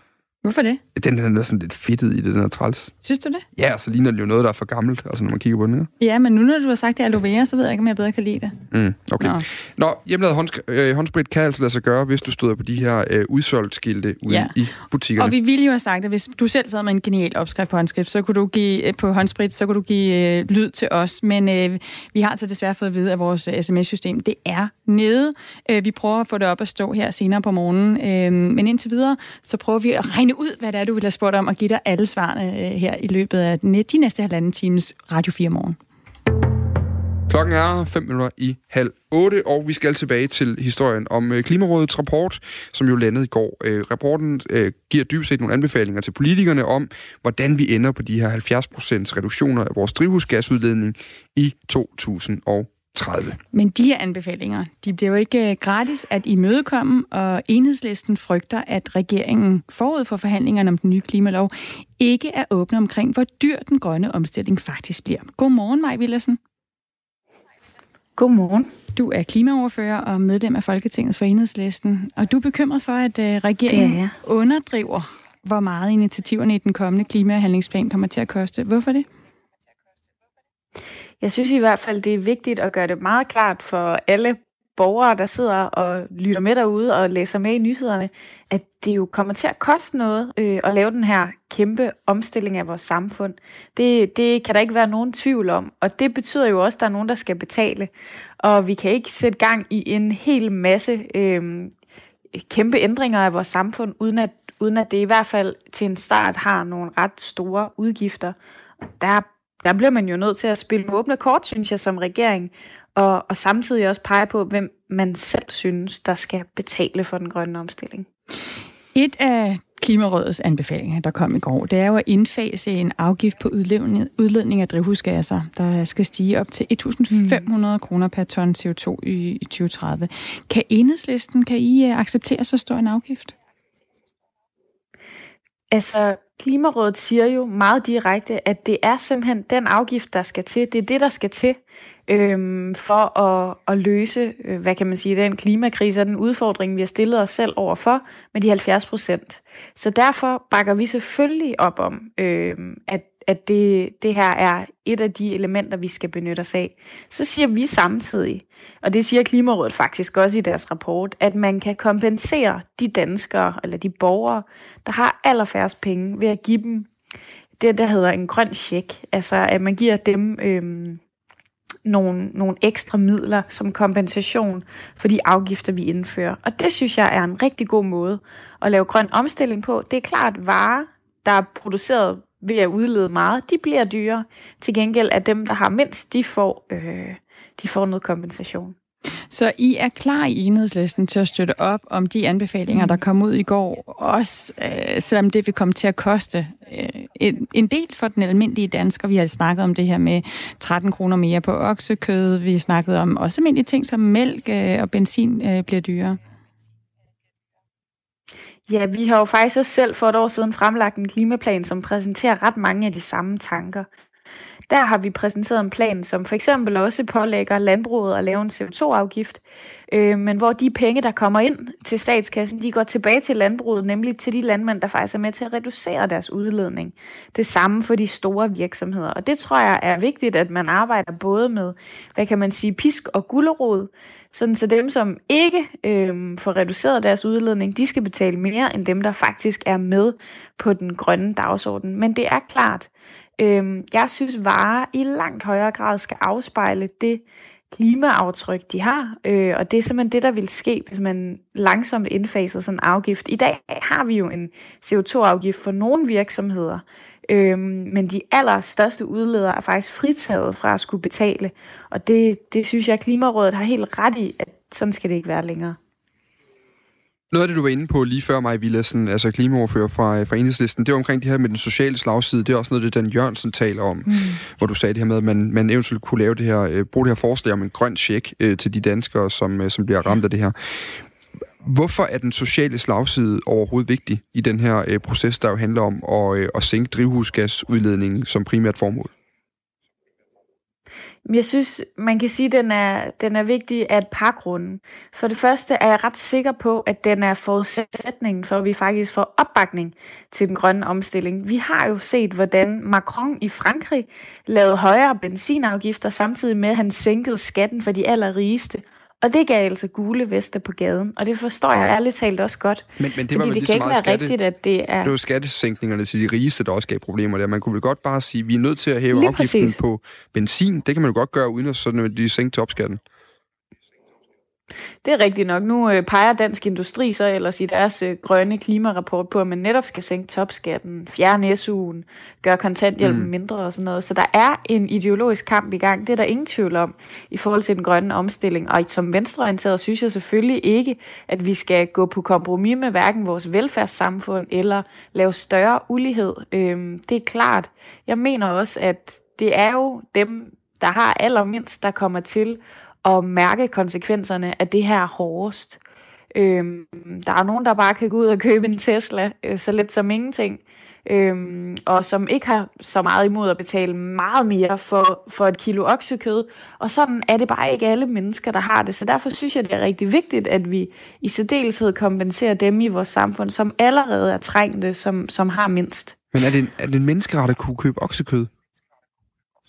Hvorfor det? Den, den er sådan lidt fedtet i det, den er træls. Synes du det? Ja, så ligner det jo noget, der er for gammelt, altså når man kigger på den her. Ja, men nu når du har sagt, det er aloe vera, så ved jeg ikke, om jeg bedre kan lide det. Mm, okay. Nå. Nå, Nå hjemmelavet håndsk- øh, håndsprit kan altså lade sig gøre, hvis du støder på de her øh, udsolgt skilte ude Ja. i butikkerne. Og vi ville jo have sagt, at hvis du selv sad med en genial opskrift på håndskrift, så kunne du give, øh, på håndsprit, så kunne du give øh, lyd til os. Men øh, vi har altså desværre fået at vide, at vores øh, sms-system, det er nede. Øh, vi prøver at få det op at stå her senere på morgenen. Øh, men indtil videre, så prøver vi at regne ud, hvad det er, du vil have spurgt om, og give dig alle svarene øh, her i løbet af øh, de næste halvanden times Radio 4 morgen. Klokken er 5 minutter i halv 8, og vi skal tilbage til historien om øh, Klimarådets rapport, som jo landede i går. Rapporten giver dybest set nogle anbefalinger til politikerne om, hvordan vi ender på de her 70% reduktioner af vores drivhusgasudledning i 2030. Men de her anbefalinger, de bliver jo ikke øh, gratis at imødekomme, og enhedslisten frygter, at regeringen forud for forhandlingerne om den nye klimalov ikke er åbne omkring, hvor dyr den grønne omstilling faktisk bliver. Godmorgen, Maj Villersen. Godmorgen. Du er klimaoverfører og medlem af Folketinget for Enhedslisten, og du er bekymret for, at øh, er regeringen underdriver, hvor meget initiativerne i den kommende klimahandlingsplan kommer til at koste. Hvorfor det? Jeg synes i hvert fald, det er vigtigt at gøre det meget klart for alle borgere, der sidder og lytter med derude og læser med i nyhederne, at det jo kommer til at koste noget øh, at lave den her kæmpe omstilling af vores samfund. Det, det kan der ikke være nogen tvivl om, og det betyder jo også, at der er nogen, der skal betale. Og vi kan ikke sætte gang i en hel masse øh, kæmpe ændringer af vores samfund, uden at, uden at det i hvert fald til en start har nogle ret store udgifter. Og der, der bliver man jo nødt til at spille med åbne kort, synes jeg, som regering, og, og samtidig også pege på, hvem man selv synes, der skal betale for den grønne omstilling. Et af Klimarådets anbefalinger, der kom i går, det er jo at indfase en afgift på udledning, udledning af drivhusgasser, der skal stige op til 1.500 kroner per ton CO2 i, i 2030. Kan enhedslisten, kan I uh, acceptere så stor en afgift? Altså, Klimarådet siger jo meget direkte, at det er simpelthen den afgift, der skal til. Det er det, der skal til øhm, for at, at løse, øh, hvad kan man sige, den klimakrise og den udfordring, vi har stillet os selv overfor med de 70 procent. Så derfor bakker vi selvfølgelig op om, øhm, at, at det, det her er et af de elementer, vi skal benytte os af. Så siger vi samtidig, og det siger Klimarådet faktisk også i deres rapport, at man kan kompensere de danskere eller de borgere, der har allerfærrest penge ved at give dem det, der hedder en grøn check. Altså at man giver dem øhm, nogle, nogle ekstra midler som kompensation for de afgifter, vi indfører. Og det synes jeg er en rigtig god måde at lave grøn omstilling på. Det er klart, varer, der er produceret ved at udlede meget, de bliver dyre. Til gengæld er dem, der har mindst, de får, øh, de får noget kompensation. Så I er klar i enhedslisten til at støtte op om de anbefalinger, der kom ud i går, også øh, selvom det vil komme til at koste øh, en, en del for den almindelige dansker. Vi har snakket om det her med 13 kroner mere på oksekød. Vi har snakket om også almindelige ting som mælk øh, og benzin øh, bliver dyrere. Ja, vi har jo faktisk også selv for et år siden fremlagt en klimaplan, som præsenterer ret mange af de samme tanker. Der har vi præsenteret en plan, som for eksempel også pålægger landbruget at lave en CO2-afgift, øh, men hvor de penge, der kommer ind til statskassen, de går tilbage til landbruget, nemlig til de landmænd, der faktisk er med til at reducere deres udledning. Det samme for de store virksomheder. Og det tror jeg er vigtigt, at man arbejder både med, hvad kan man sige, pisk og gullerod, sådan så dem, som ikke øh, får reduceret deres udledning, de skal betale mere end dem, der faktisk er med på den grønne dagsorden. Men det er klart, øh, jeg synes, varer i langt højere grad skal afspejle det klimaaftryk, de har. Øh, og det er simpelthen det, der vil ske, hvis man langsomt indfaser sådan en afgift. I dag har vi jo en CO2-afgift for nogle virksomheder, Øhm, men de allerstørste udledere er faktisk fritaget fra at skulle betale. Og det, det synes jeg, at Klimarådet har helt ret i, at sådan skal det ikke være længere. Noget af det, du var inde på lige før mig, Villadsen, altså klimaoverfører fra, fra Enhedslisten, det var omkring det her med den sociale slagside. Det er også noget, det Dan Jørgensen taler om, mm. hvor du sagde det her med, at man, man eventuelt kunne lave det her, øh, bruge det her forslag om en grøn check øh, til de danskere, som, øh, som bliver ramt af det her. Hvorfor er den sociale slagside overhovedet vigtig i den her øh, proces, der jo handler om at, øh, at sænke drivhusgasudledningen som primært formål? Jeg synes, man kan sige, at den er, den er vigtig af et par grunde. For det første er jeg ret sikker på, at den er forudsætningen for, at vi faktisk får opbakning til den grønne omstilling. Vi har jo set, hvordan Macron i Frankrig lavede højere benzinafgifter, samtidig med, at han sænkede skatten for de allerrigeste. Og det gav altså gule veste på gaden, og det forstår jeg ærligt talt også godt. Men, men det var vel det lige så meget skatte, rigtigt, at det er... Det var skattesænkningerne til de rigeste, der også gav problemer der. Man kunne vel godt bare sige, at vi er nødt til at hæve lige afgiften præcis. på benzin. Det kan man jo godt gøre, uden at sådan, de sænke topskatten. Det er rigtigt nok. Nu øh, peger Dansk Industri så ellers i deres øh, grønne klimarapport på, at man netop skal sænke topskatten, fjerne SU'en, gøre kontanthjælpen mm. mindre og sådan noget. Så der er en ideologisk kamp i gang. Det er der ingen tvivl om i forhold til den grønne omstilling. Og som venstreorienteret synes jeg selvfølgelig ikke, at vi skal gå på kompromis med hverken vores velfærdssamfund eller lave større ulighed. Øhm, det er klart. Jeg mener også, at det er jo dem, der har allermindst, der kommer til at mærke konsekvenserne af det her hårdest. Øhm, der er nogen, der bare kan gå ud og købe en Tesla, øh, så let som ingenting, øhm, og som ikke har så meget imod at betale meget mere for, for et kilo oksekød. Og sådan er det bare ikke alle mennesker, der har det. Så derfor synes jeg, det er rigtig vigtigt, at vi i særdeleshed kompenserer dem i vores samfund, som allerede er trængte, som, som har mindst. Men er det, en, er det en menneskeret at kunne købe oksekød?